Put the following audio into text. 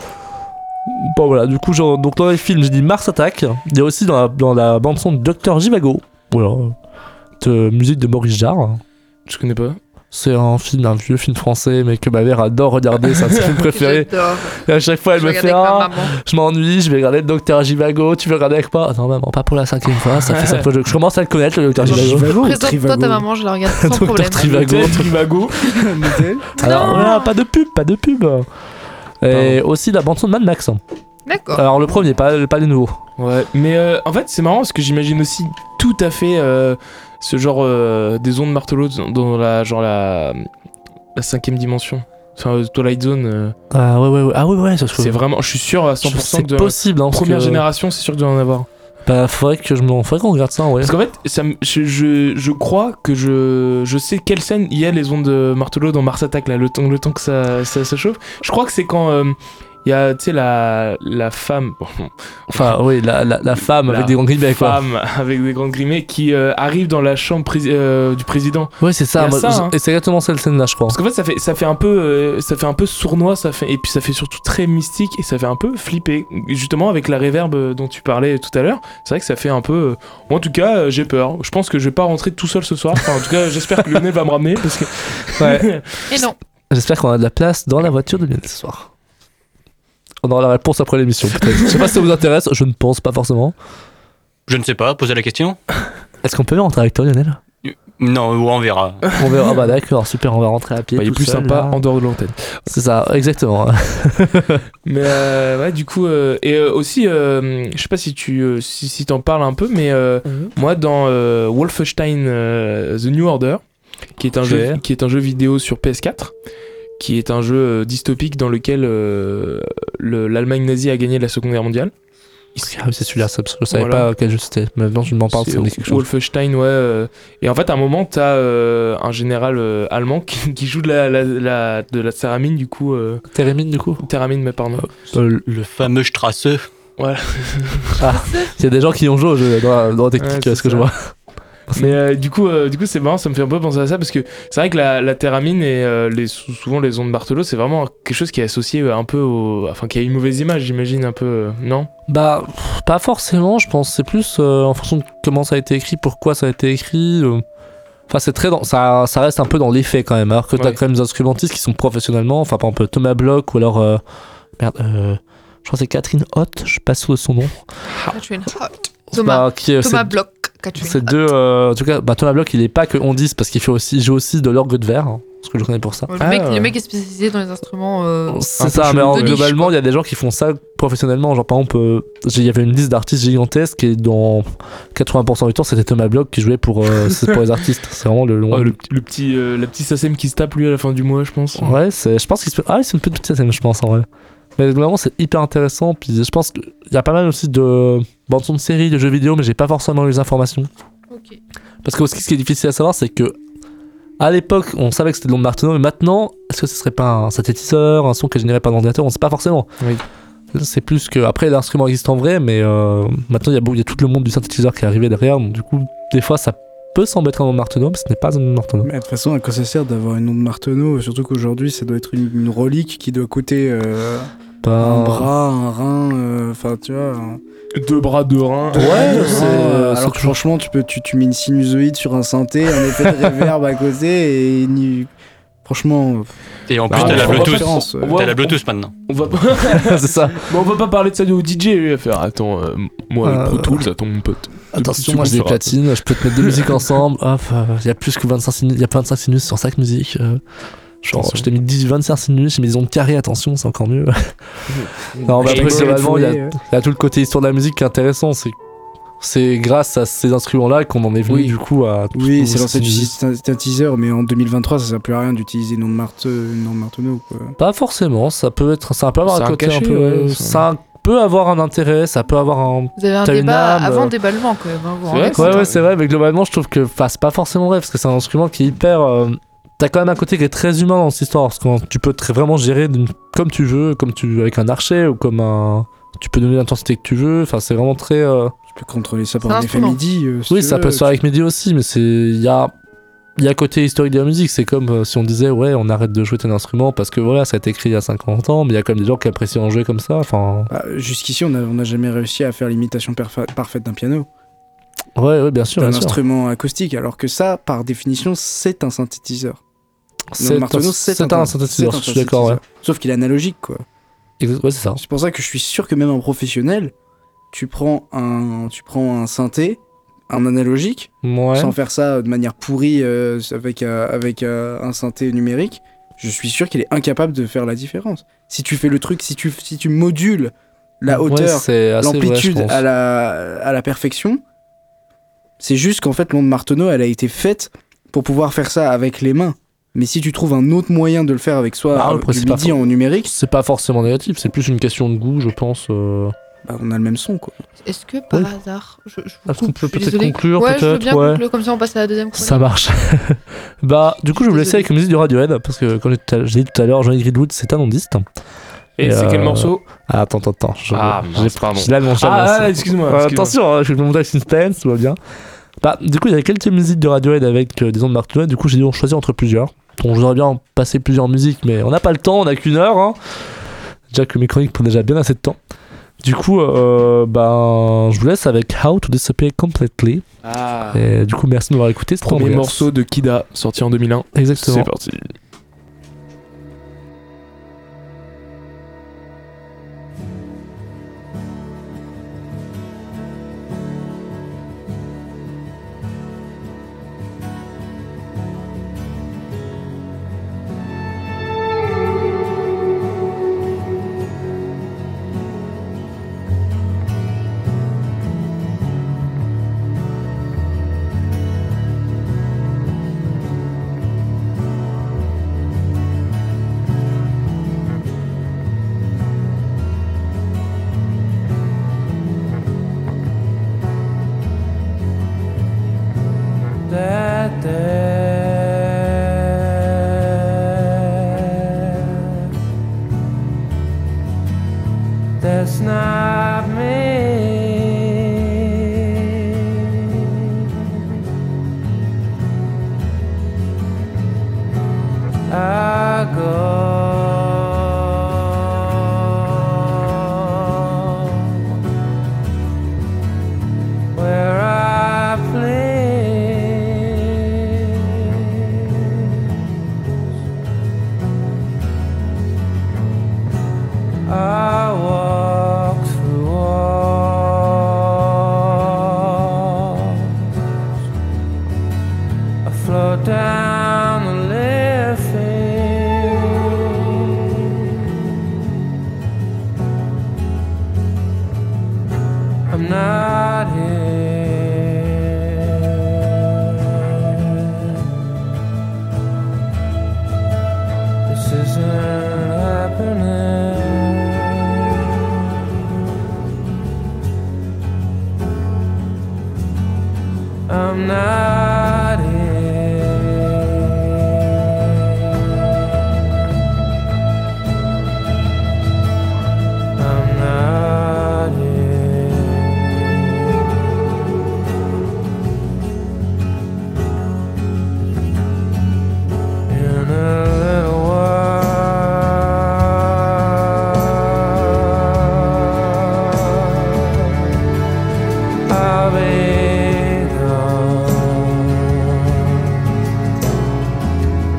Bon, voilà, du coup, genre, donc dans les films, j'ai dit Mars Attack. Il y a aussi dans la, dans la bande-son de Dr. Jivago. Voilà, euh, de musique de Maurice Jarre. hein. Je connais pas. C'est un film, un vieux film français, mais que ma mère adore regarder, c'est un de ses films préférés. J'adore. Et à chaque fois, elle Je me regardais fait avec ma Ah, maman. je m'ennuie, je vais regarder le docteur Jivago, tu veux regarder avec moi Ah Non, maman, pas pour la cinquième fois, ça fait cinq fois que je commence à le connaître, le docteur Jivago. Trivago ou Présente-toi ta Trivago maman, je la regarde sans problème. Oh, Docteur Trivago. Trivago. Motel Alors, Non. voilà, pas de pub, pas de pub. Et aussi la bande-son de Mad Max. hein. D'accord. Alors, le premier, pas, pas les nouveaux. Ouais. Mais euh, en fait, c'est marrant parce que j'imagine aussi tout à fait euh, ce genre euh, des ondes martelotes dans- dans la genre la, la cinquième dimension. Enfin, euh, Twilight Zone. euh, Ah, ouais, ouais, ouais. Ah, ouais, ouais, ça se c'est vraiment. Je suis sûr à 100% C'est que de la possible, hein, parce première que- génération, c'est sûr que doit en avoir. Bah, faudrait que je m'en. Faudrait qu'on regarde ça, ouais. Parce qu'en fait, ça me- je, je, je crois que je, je sais quelle scène il y a les ondes martelot dans Mars Attack, là, le temps, le temps que ça, ça, ça chauffe. Je crois que c'est quand euh, il y a, tu sais, la, la femme, bon, Enfin, oui, la, la, la femme La avec des grandes griffes, quoi. femme avec des grandes grimées qui euh, arrive dans la chambre prési- euh, du président. Ouais, c'est Il y ça. a moi, ça, je- hein. Et c'est exactement cette scène-là, je crois. Parce qu'en fait, ça fait, ça fait un peu, euh, ça fait un peu sournois, ça fait, et puis ça fait surtout très mystique et ça fait un peu flipper. Justement, avec la réverb euh, dont tu parlais tout à l'heure, c'est vrai que ça fait un peu. euh, Moi, en tout cas, euh, j'ai peur. Je pense que je vais pas rentrer tout seul ce soir. Enfin, en tout cas, j'espère que Lionel va me ramener parce que. Et non. J'espère qu'on a de la place dans la voiture de Lionel ce soir. On aura la réponse après l'émission, peut-être. je sais pas si ça vous intéresse, je ne pense pas forcément. Je ne sais pas, poser la question Est-ce qu'on peut rentrer avec toi, Lionel Non, ou on verra. On verra, ah bah d'accord, super, on va rentrer à pied. Bah, il est tout plus seul, sympa là. en dehors de l'antenne. C'est ça, exactement. Mais euh, ouais, du coup, euh, et euh, aussi, euh, je sais pas si tu euh, si, si t'en parles un peu, mais euh, moi dans euh, Wolfenstein euh, The New Order, qui est un jeu Ouais. qui est un jeu vidéo sur PS4, qui est un jeu euh, dystopique dans lequel euh, le- l'Allemagne nazie a gagné la Seconde Guerre mondiale. Ah oui, c'est celui-là, ça, parce que je savais Voilà. pas quel jeu c'était. Mais Maintenant, je m'en parle, C'est ça me dit quelque chose. Wolfenstein, ouais. euh, Et en fait, à un moment, t'as euh, un général euh, allemand qui, qui joue de la, la- la- de la théramine, du coup. euh, Térémine, du coup théramine, mais pardon. Euh, Le fameux Strasseux. Il y a des gens qui ont joué au jeu euh, dans la, dans la technique, Ouais, ce que c'est je vois. Mais euh, du coup, euh, du coup, c'est marrant, ça me fait un peu penser à ça parce que c'est vrai que la, la théramine et euh, les, sou- souvent les ondes Bartolo, c'est vraiment quelque chose qui est associé euh, un peu au. Enfin, qui a une mauvaise image, j'imagine, un peu. euh, non Bah, pff, pas forcément, je pense. C'est plus euh, en fonction de comment ça a été écrit, pourquoi ça a été écrit. euh. Enfin, c'est très dans- ça, ça reste un peu dans les faits quand même. Alors que t'as Ouais. quand même des instrumentistes qui sont professionnellement, enfin, par exemple Thomas Bloch ou alors. euh, Merde, euh, je crois que c'est Catherine Hott, je passe sous son nom. Catherine Hot. Thomas. Bah, qui, euh, Thomas c'est- Bloch. Catherine C'est Hot. deux. euh, en tout cas, bah, Thomas Bloch, il est pas que on dise parce qu'il fait aussi, il joue aussi de l'orgue de verre, hein, parce que je le connais pour ça. Le, mec, Ah. le mec est spécialisé dans les instruments. euh, C'est peu ça, chelou. mais alors, De niche, globalement, il y a des gens qui font ça professionnellement. Genre, par exemple, euh, j'ai- il y avait une liste d'artistes gigantesques et dans 80% du temps, c'était Thomas Bloch qui jouait pour, euh, c'est pour les artistes. C'est vraiment le long. Oh, le, petit- le petit, euh, la petite SACEM qui se tape lui à la fin du mois, je pense. Ouais, c'est- je pense qu'il se peut. Ah, c'est une petite petite scène, je pense, en vrai. Mais globalement, c'est hyper intéressant. Puis je pense qu'il y a pas mal aussi de bandes-sons de séries, de jeux vidéo, mais j'ai pas forcément les informations. ok. Parce que aussi, ce qui est difficile à savoir, c'est que à l'époque, on savait que c'était de l'onde Martineau, mais maintenant, est-ce que ce serait pas un synthétiseur, un son qui est généré par un ordinateur On ne sait pas forcément. Oui. C'est plus que. Après, l'instrument existe en vrai, mais euh, maintenant, il y, a beau- il y a tout le monde du synthétiseur qui est arrivé derrière. Donc, du coup, des fois, ça peut sembler être un onde Martineau, mais ce n'est pas un onde Martineau. Mais de toute façon, à quoi ça sert d'avoir une onde Marteneau Surtout qu'aujourd'hui, ça doit être une, une relique qui doit coûter euh, un Ben, bras, un rein, euh, enfin tu vois. un- Deux bras, deux reins. un Ouais, rein, c'est. euh, c'est alors que toujours- franchement, tu, peux, tu, tu mets une sinusoïde sur un synthé, un effet de réverb à côté et. ni- Franchement, Et en Bah, plus, t'as on la va pas Bluetooth. faire- référence, on ouais. va- T'as la Bluetooth maintenant. On va, pas- c'est ça. bon, on va pas parler de ça au DJ, lui, à faire. Attends, euh, moi, Euh, le Pro Tools, attends, mon pote. Attention, tu moi j'ai des comprends, platines, je peux te mettre deux musiques ensemble. Hop, euh, il y a plus que 25 sinus, il y a 25 sinus sur 5 musiques. euh, genre, Attention. je t'ai mis 10, 25 sinus, j'ai mis des ondes carrées, attention, c'est encore mieux. non, mais Et Bah, après, bon, globalement, il y, a- ouais. il y a tout le côté histoire de la musique qui est intéressant. C'est, c'est grâce à ces instruments-là qu'on en est venu Oui. du coup à. tout Oui, ce c'est lancé du synthé- synthétiseur, mais en 2023, ça sert plus à rien d'utiliser nom de Marte- nom de marteneau. Quoi. Pas forcément, ça peut être, ça peut avoir Ça un a un côté un cachet, peu. euh, ouais, ça- ça peut avoir un intérêt, ça peut avoir un. Vous avez un T'as une débat âme, avant euh. déballement quand même. hein, vous vous rendez vrai, Ouais, compte, ouais, hein. c'est vrai, mais globalement, je trouve que enfin, c'est pas forcément vrai parce que c'est un instrument qui est hyper. euh, T'as quand même un côté qui est très humain dans cette histoire parce que tu peux très vraiment gérer d'une- comme tu veux, comme tu avec un archer ou comme un. Tu peux donner l'intensité que tu veux, enfin, c'est vraiment très. euh, Tu peux contrôler ça C'est par un un effet instrument. midi. euh, si Oui, tu ça veux. peut se faire avec MIDI aussi, mais c'est. Il y a. Il y a côté historique de la musique, c'est comme euh, si on disait ouais on arrête de jouer tel instrument parce que voilà ça a été écrit il y a 50 ans, mais il y a quand même des gens qui apprécient en jouer comme ça, enfin Bah, Jusqu'ici, on n'a on n'a jamais réussi à faire l'imitation parfa- parfaite d'un piano, ouais ouais bien sûr, Bah, d'un bien sûr. instrument acoustique, alors que ça, par définition, c'est un synthétiseur. Nom de c'est marteneau, un, c'est un synthétiseur, c'est un je suis d'accord ouais, synthétiseur. Sauf qu'il est analogique, quoi. Exa- ouais c'est ça. C'est pour ça que je suis sûr que même en professionnel, tu prends un, tu prends un synthé, un analogique, Ouais. sans faire ça de manière pourrie euh, avec, euh, avec euh, un synthé numérique, je suis sûr qu'il est incapable de faire la différence. Si tu fais le truc, si tu, si tu modules la Ouais, hauteur, c'est assez vrai, je l'amplitude pense. à, la, à la perfection, c'est juste qu'en fait, l'onde marteneau, elle a été faite pour pouvoir faire ça avec les mains. Mais si tu trouves un autre moyen de le faire avec soit Bah, euh, après, du c'est pas midi faux. en numérique, C'est pas forcément négatif, c'est plus une question de goût, je pense. euh. bah, on a le même son, quoi. Est-ce que par Oui. hasard, je, je vous Ah, Est-ce qu'on coupe, peut je suis peut-être désolée. conclure, Ouais, je veux peut-être, bien ouais. conclure, comme ça on passe à la deuxième. chronique. Ça marche. bah, du coup, je vais vous laisser Désolé. avec une musique du Radiohead, parce que comme j'ai tout à- j'ai dit tout à l'heure, Johnny Greenwood, c'est un ondiste. Et c'est euh, quel morceau Ah, attends, attends, attends. je- Ah, j'ai- mince, pardon. j'ai là mon chat, Ah, mince. ah, excuse-moi, Euh, excuse-moi. attention, hein, je vais monter avec suspense, tout va bien. Bah, du coup, il y avait quelques musiques de Radiohead avec euh, des ondes Mark Twain, Du coup, j'ai dit on choisit entre plusieurs. Bon, j'aurais bien passé plusieurs musiques, mais on n'a pas le temps, on n'a qu'une heure. hein. Déjà que mes chroniques prennent déjà bien assez de temps. Du coup, euh, ben, je vous laisse avec How to Disappear Completely. Ah. Et du coup, merci de m'avoir écouté. c'était Premier Andreas. morceau de Kida, sorti en 2001. Exactement. C'est parti. That's not me. I go where I please. I walk through walls. I float down the living. I'm not here. This isn't happening. I'm not here. I'm not here. In a little while, I'll be gone.